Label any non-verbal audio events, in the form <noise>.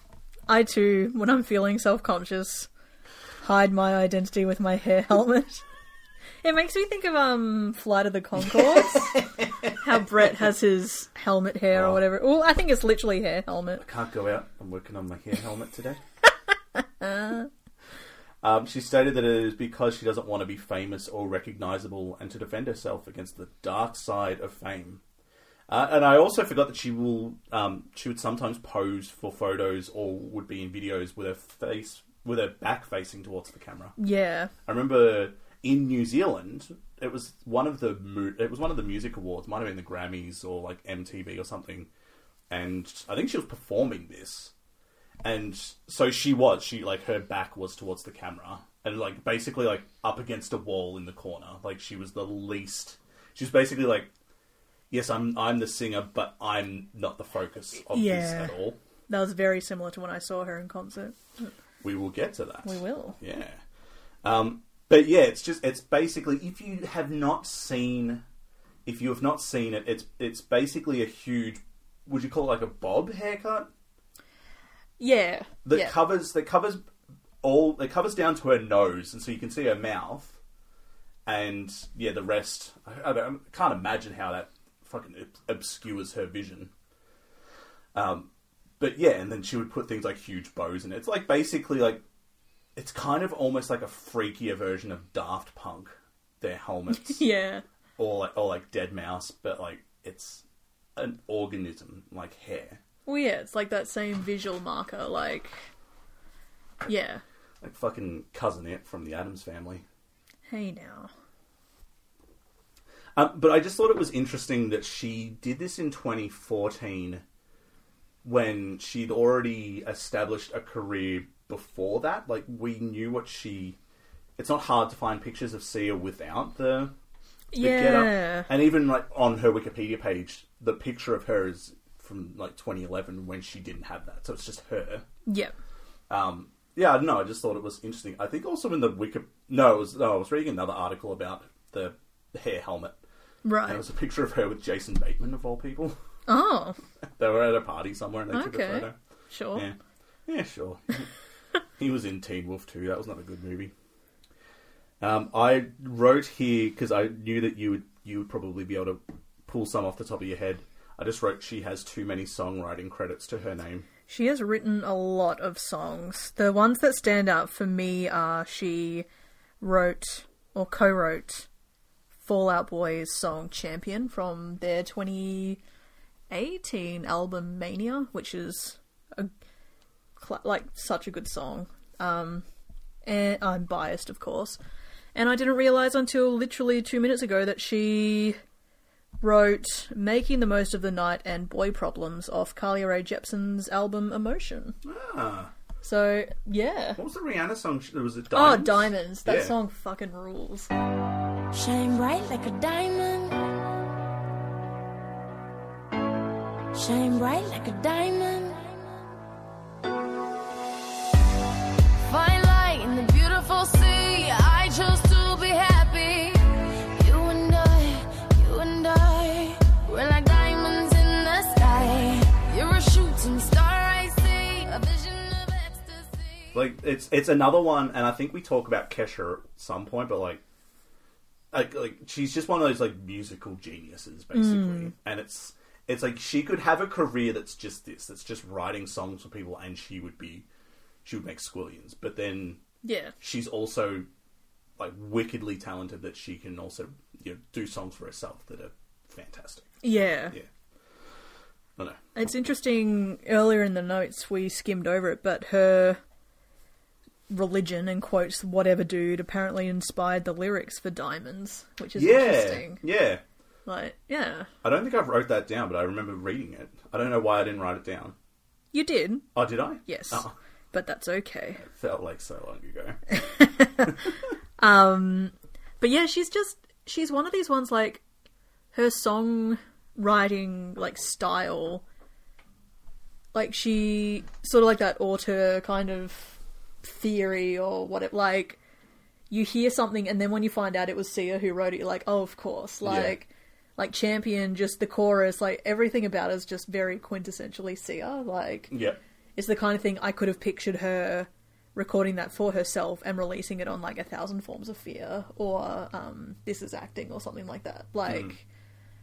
I too, when I'm feeling self conscious, hide my identity with my hair helmet. <laughs> It makes me think of um Flight of the <laughs> Concords. How Brett has his helmet hair or Oh. whatever. Well, I think it's literally hair helmet. Can't go out. I'm working on my hair helmet today. um, she stated that it is because she doesn't want to be famous or recognizable and to defend herself against the dark side of fame. Uh, and I also forgot that she will um, she would sometimes pose for photos or would be in videos with her face with her back facing towards the camera. Yeah. I remember in New Zealand, it was one of the mu- it was one of the music awards, might have been the Grammys or like MTV or something. And I think she was performing this, and so she was she like her back was towards the camera and like basically like up against a wall in the corner. Like she was the least. She was basically like, yes, I'm I'm the singer, but I'm not the focus of this Yeah. at all. That was very similar to when I saw her in concert. We will get to that. We will. Yeah. Um, but yeah, it's just it's basically if you have not seen if you have not seen it, it's it's basically a huge would you call it like a bob haircut? Yeah. That yeah. covers that covers all that covers down to her nose and so you can see her mouth and yeah, the rest I, I, don't, I can't imagine how that fucking ob- obscures her vision. Um but yeah, and then she would put things like huge bows in it. It's like basically like it's kind of almost like a freakier version of Daft Punk, their <laughs> helmets, yeah. or like or like Dead Mouse, but like it's an organism like hair, Well, yeah, it's like that same visual marker, like. Yeah. like fucking cousin it from the Adams family. Hey now. Um, but I just thought it was interesting that she did this in 2014 when she'd already established a career before that. Like we knew what she. It's not hard to find pictures of Sia without the, the yeah. getup, and even like on her Wikipedia page, the picture of her is from like 2011 when she didn't have that, so it's just her. Yep. Um, yeah, I don't know. I just thought it was interesting. I think also in the wiki, no, it was no, I was reading another article about the hair helmet. And it Right. was a picture of her with Jason Bateman of all people. <laughs> Oh, they were at a party somewhere and they took a Okay. photo. sure. Yeah, yeah, sure. he was in Teen Wolf too. That was not a good movie. Um, I wrote here because I knew that you would you would probably be able to pull some off the top of your head. I just wrote she has too many songwriting credits to her name. She has written a lot of songs. The ones that stand out for me are she wrote or co wrote Fallout Boy's song Champion from their 2018 album Mania, which is a, cla- like such a good song. Um, and I'm biased, of course. And I didn't realize until literally two minutes ago that she wrote Making the Most of the Night and Boy Problems off Carly Rae Jepsen's album Emotion. Ah, So, yeah. what was the Rihanna song? It was it Oh, Diamonds? Diamonds. That Yeah. song fucking rules. Shine bright like a diamond. Shine bright like a diamond. Fine light in the beautiful sea. I chose to be happy. You and I, you and I, we're like diamonds in the sky. You're a shooting star, I see. A vision of ecstasy. Like it's it's another one, and I think we talk about Kesha at some point, but like, like like she's just one of those like musical geniuses, basically. And it's it's like she could have a career that's just this, that's just writing songs for people, and she would be she would make squillions. But then Yeah. she's also like wickedly talented that she can also you know, do songs for herself that are fantastic. Yeah. Yeah, I don't know. It's interesting, earlier in the notes we skimmed over it, but her religion, and quotes, whatever dude, apparently inspired the lyrics for Diamonds, which is Yeah, interesting. yeah. Like, yeah. I don't think I've wrote that down, but I remember reading it. I don't know why I didn't write it down. You did, Oh, did I? yes. Oh, But that's okay. it felt like so long ago. But yeah, she's just she's one of these ones like her song writing like style like she sort of like that auteur kind of theory or what it like you hear something and then when you find out it was Sia who wrote it you're like oh of course like like champion just the chorus like everything about it is just very quintessentially Sia like yeah. it's the kind of thing I could have pictured her recording that for herself and releasing it on like a thousand forms of fear or um, this is acting or something like that. Like,